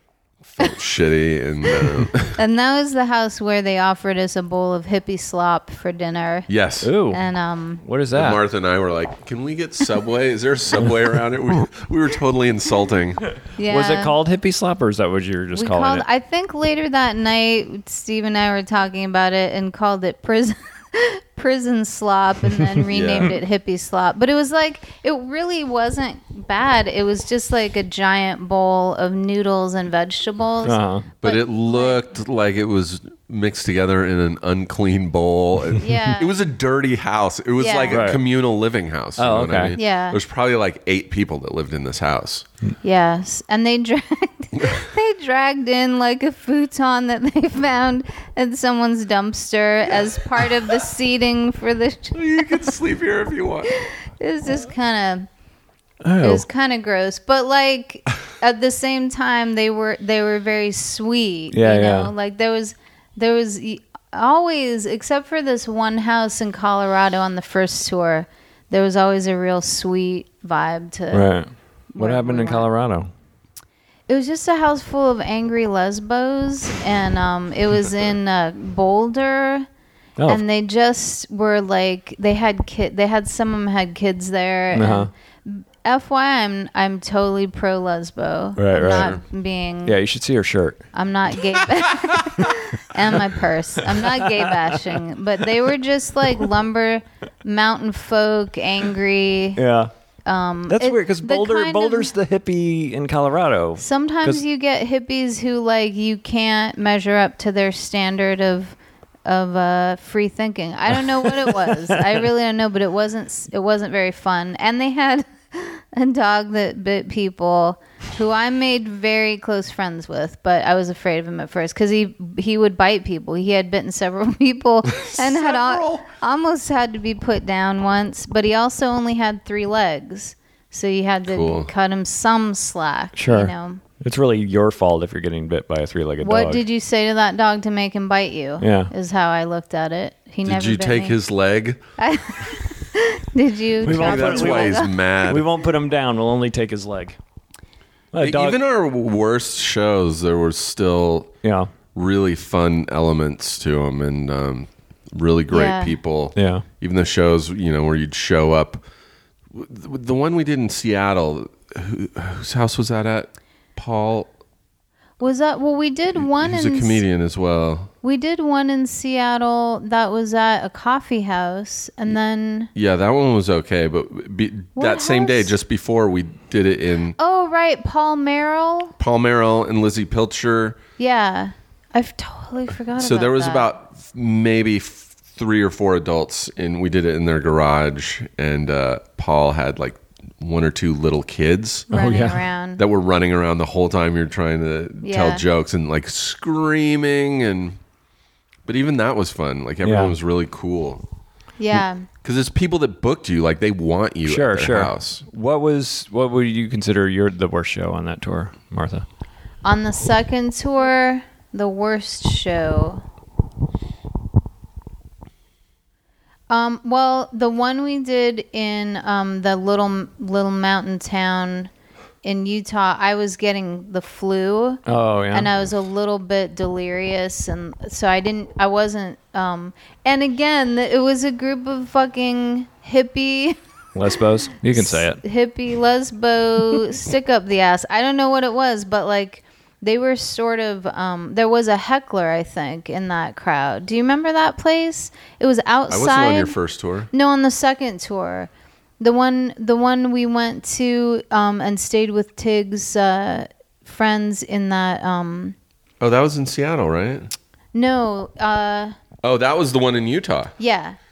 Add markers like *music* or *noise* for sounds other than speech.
felt shitty. And uh, and that was the house where they offered us a bowl of hippie slop for dinner. yes. Ooh. And um, what is And that? Martha and I were like, "Can we get Subway? Is there a Subway around it?" We, we were totally insulting. yeah. Was it called Hippie Slop, or is that what you were just Uh, We calling called. it? I think later that night, Steve and I were talking about it and called it prison. *laughs* prison slop *laughs* and then renamed it hippie slop but it was like it really wasn't bad it was just like a giant bowl of noodles and vegetables Uh-huh. But But- it looked like it was mixed together in an unclean bowl. And Yeah. it was a dirty house. It was Yeah. like Right. a communal living house. you Oh, know what I okay. mean? Yeah. there's probably like eight people that lived in this house. yes and *laughs* they dragged *laughs* they dragged in like a futon that they *laughs* found at someone's dumpster as part of the seating for *laughs* the You can sleep here if you want. it was just kind of Oh. It was kind of gross, but *laughs* like at the same time, they were they were very sweet. Yeah, you know? yeah. Like there was there was y- always, except for this one house in Colorado on the first tour, there was always a real sweet vibe to. right. What Where happened in we were. Colorado? It was just a house full of angry lesbos, and um, it *laughs* was in uh, Boulder. Oh, and they just were like they had kid they had some of them had kids there Uh-huh. and FYI, I'm I'm totally pro lesbo. Right, I'm right. Not being. Yeah, you should see her shirt. I'm not gay. ba- *laughs* and my purse. I'm not gay bashing, but they were just like lumber mountain folk, angry. Yeah. Um, That's it- weird because the Boulder kind of- Boulder's the hippie in Colorado. Sometimes 'Cause- you get hippies who like you can't measure up to their standard of of uh, free thinking. I don't know what it was. I really don't know, but it wasn't s- it wasn't very fun. And they had a dog that bit people who I made very close friends with, but I was afraid of him at first cuz he he would bite people. He had bitten several *laughs* *laughs* people and had al- almost had to be put down once, but he also only had 3 legs. So you had to Cool. cut him some slack, Sure. you know. It's really your fault if you're getting bit by a three-legged What dog. did you say to that dog to make him bite you? Yeah. is how I looked at it. He Did never you bit take me. his leg? *laughs* Did you? We won't- chop That's his why leg he's off? mad. E, We won't put him down. We'll only take his leg. A dog- Even our worst shows, there were still yeah, really fun elements to them and um, really great Yeah. people. Yeah. Even the shows, you know, where you'd show up. The the one we did in Seattle, who, whose house was that at? Paul, *laughs* Was that? Well, we did one who's a in comedian as well. we did one in Seattle that was at a coffee house, and then Yeah, that one was okay, but be, What that same day, house? just before, we did it in oh right, Paul Merrill. Paul Merrill and Lizzie Pilcher. Yeah, I've totally forgot. So about there was that. about maybe f- three or four adults, and we did it in their garage. And uh, Paul had like one or two little kids running yeah. around. oh, that were running around the whole time you're trying to Yeah. tell jokes and like screaming and. But even that was fun. Like everyone Yeah. was really cool yeah, because it's people that booked you. Like they want you sure, at their sure. house. What was what would you consider your the worst show on that tour, Martha? on the second tour, the worst show. Um, well, the one we did in um, the little little mountain town in Utah, I was getting the flu, Oh yeah, and I was a little bit delirious, and so I didn't, I wasn't. Um, and again, it was a group of fucking *laughs* hippie Lesbos. You can say it. hippie lesbo stick up the ass. I don't know what it was, but like they were sort of um there was a heckler I think in that crowd. Do you remember that place? It was I outside. wasn't on your first tour. No, on the second tour. The one the one we went to um and stayed with Tig's uh friends in that um Oh, that was in Seattle, right? no, uh Oh, that was the one in Utah. yeah.